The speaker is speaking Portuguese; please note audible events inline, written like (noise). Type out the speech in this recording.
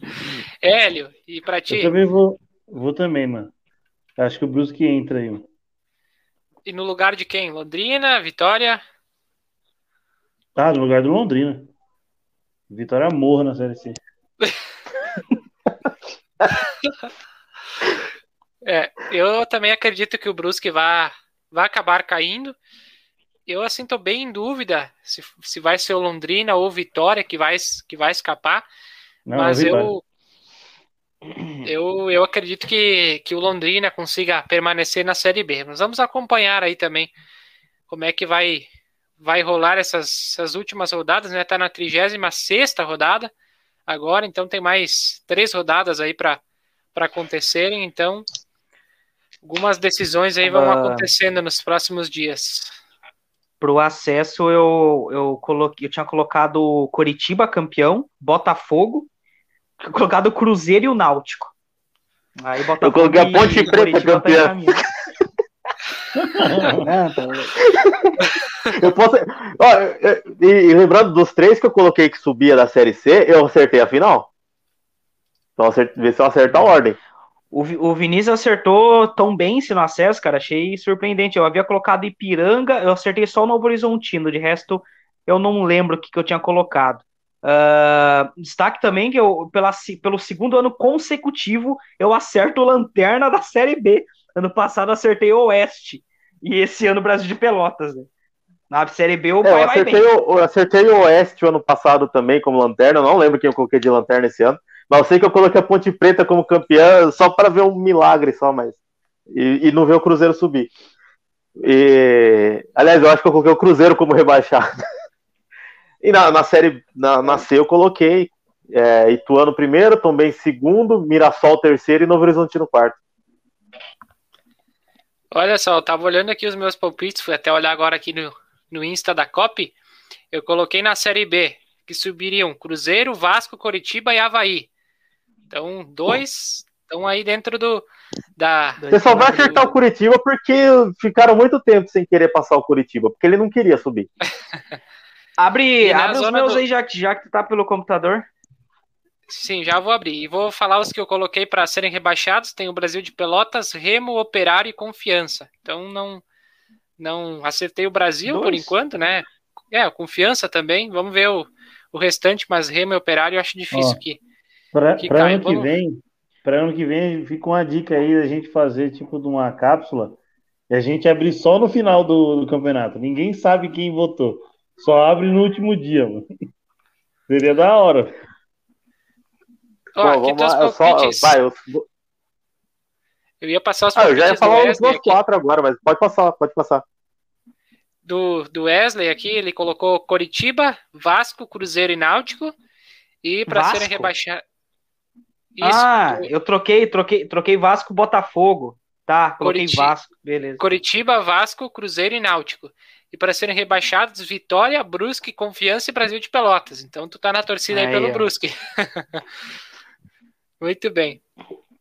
Hélio, e pra Eu ti? também vou, vou também, mano. Acho que o Brusque entra aí. mano. E no lugar de quem? Londrina, Vitória? Tá, no lugar do Londrina. Vitória morra na Série C. (laughs) É, eu também acredito que o Brusque vai, vai acabar caindo. Eu, assim, tô bem em dúvida se, se vai ser o Londrina ou Vitória que vai, que vai escapar. Não, mas é Vitória. eu, (clears throat) eu, eu acredito que, que o Londrina consiga permanecer na Série B. Mas vamos acompanhar aí também como é que vai, vai rolar essas, essas últimas rodadas, né? Tá na 36 rodada agora, então tem mais três rodadas aí para acontecerem. Então, algumas decisões aí vão Ah. acontecendo nos próximos dias. Pro acesso, eu, eu, coloquei, eu tinha colocado o Coritiba campeão, Botafogo, colocado o Cruzeiro e o Náutico. Aí Botafogo coloquei a Ponte Preta tá campeã. (laughs) (laughs) (laughs) Não, tá- Eu posso. Ó, e, e lembrando dos três que eu coloquei que subia da série C, eu acertei a final. Então acertei, ver se eu acerto a ordem. O, o Vinícius acertou tão bem se no acesso, cara. Achei surpreendente. Eu havia colocado Ipiranga, eu acertei só o Novo Horizontino. De resto, eu não lembro o que, que eu tinha colocado. Ah, destaque também que eu, pela, pelo segundo ano consecutivo, eu acerto Lanterna da Série B. Ano passado acertei Oeste. E esse ano Brasil de Pelotas. Né? Na Série B o É, pai eu, vai acertei bem. o, eu acertei o Oeste o ano passado também como lanterna. Eu não lembro quem eu coloquei de lanterna esse ano. Mas eu sei que eu coloquei a Ponte Preta como campeã só para ver um milagre só, mas. E, e não ver o Cruzeiro subir. E, aliás, eu acho que eu coloquei o Cruzeiro como rebaixado. (laughs) E na, na série na, na C eu coloquei é, Ituano primeiro, também segundo, Mirassol terceiro e Novo Horizontino quarto. Olha só, eu tava olhando aqui os meus palpites, fui até olhar agora aqui no, no Insta da COP. Eu coloquei na Série B, que subiriam Cruzeiro, Vasco, Coritiba e Havaí. Então, dois estão aí dentro do. Da, Você só vai acertar o Curitiba porque ficaram muito tempo sem querer passar o Curitiba, porque ele não queria subir. (laughs) abre abre os meus do... aí, já, já que tu tá pelo computador. Sim, já vou abrir. E vou falar os que eu coloquei para serem rebaixados. Tem o Brasil de Pelotas, Remo, Operário e Confiança. Então não não acertei o Brasil Dois. por enquanto, né? É, Confiança também. Vamos ver o, o restante, mas Remo e Operário eu acho difícil Ó, que. Para ano Vamos... que vem, para ano que vem fica uma dica aí da gente fazer tipo de uma cápsula e a gente abrir só no final do, do campeonato. Ninguém sabe quem votou. Só abre no último dia, mano. Seria da hora. Ó, Bom, vamos lá, eu só, vai, eu... eu ia passar os ah, eu já ia falar os meus quatro agora, mas pode passar, pode passar. Do, do Wesley aqui, ele colocou Coritiba, Vasco, Cruzeiro e Náutico. E para serem rebaixados. Ah, eu troquei, troquei, troquei Vasco Botafogo. Tá, coloquei Coriti... Vasco, beleza. Coritiba, Vasco, Cruzeiro e Náutico. E para serem rebaixados, Vitória, Brusque, Confiança e Brasil de Pelotas. Então tu tá na torcida aí, aí pelo ó. Brusque. (laughs) Muito bem.